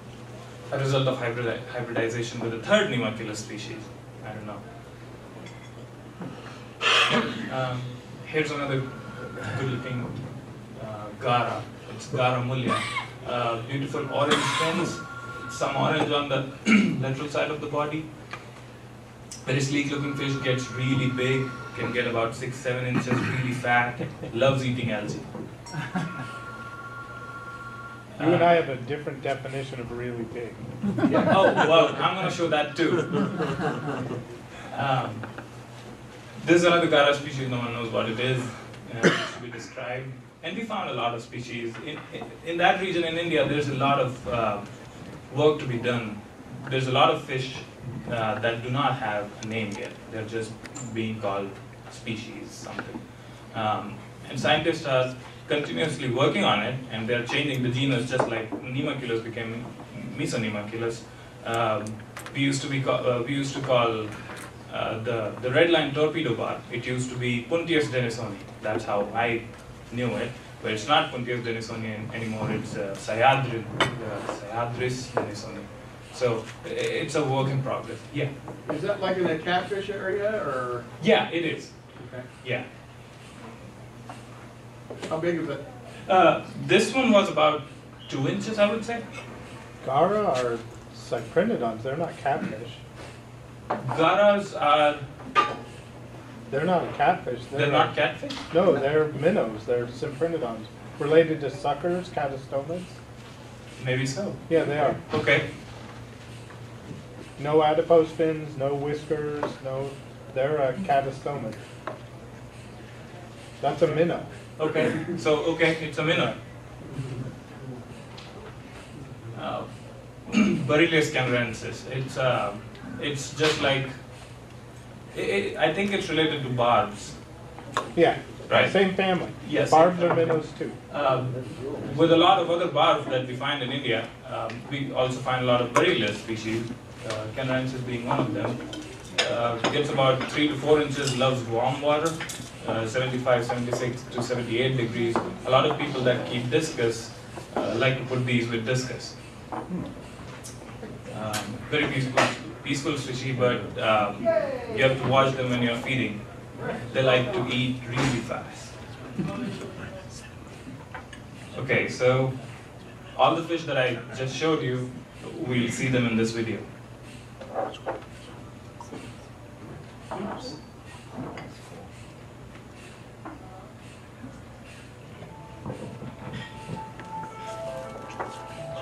a result of hybrid, hybridization with a third Nemachilus species. I don't know. Um, here's another good-looking uh, Garra. It's Garra mullya. Uh, beautiful orange fins, some orange on the lateral side of the body. Very sleek-looking fish gets really big, can get about six, seven inches, really fat. Loves eating algae. You and I have a different definition of really big. oh, well, I'm going to show that too. Um, this is another Garra species, no one knows what it is. Uh, it should be described. And we found a lot of species. In, in, in that region in India, there's a lot of uh, work to be done. There's a lot of fish uh, that do not have a name yet. They're just being called species, something. Um, and scientists are continuously working on it, and they're changing the genus just like Nemachilus became Mesonemachilus. Um, we used to be uh, we used to call uh, the the red line torpedo bar. It used to be Puntius denisoni. That's how I knew it. But it's not Puntius denisoni an- anymore. It's uh, Sayadrin, uh, Sahyadria denisoni. So it's a work in progress. Yeah, Is that like in the catfish area, or, yeah, it is. okay, Yeah. how big is it? Uh, this one was about two inches, I would say. Garra are cyprinodons, they're not catfish. Garras are They're not catfish. they're not catfish. No, they're minnows, they're cyprinodons. Related to suckers, catastomas? Maybe so. Yeah, they are. Okay. No adipose fins, no whiskers, no, they're a catastoma. That's a minnow. Okay. So okay, it's a minnow. Uh, canarensis. It's uh, it's just like i i I think it's related to barbs. Yeah, Right. same family. Yes. Barbs are minnows too. Um, with a lot of other barbs that we find in India, um, we also find a lot of Barilius species. Uh, canarensis being one of them. Uh, gets about three to four inches. Loves warm water. Uh, 75, 76 to 78 degrees. A lot of people that keep discus uh, like to put these with discus. Um, very peaceful, peaceful fishy, but um, you have to watch them when you're feeding. They like to eat really fast. Okay, so all the fish that I just showed you, we'll see them in this video.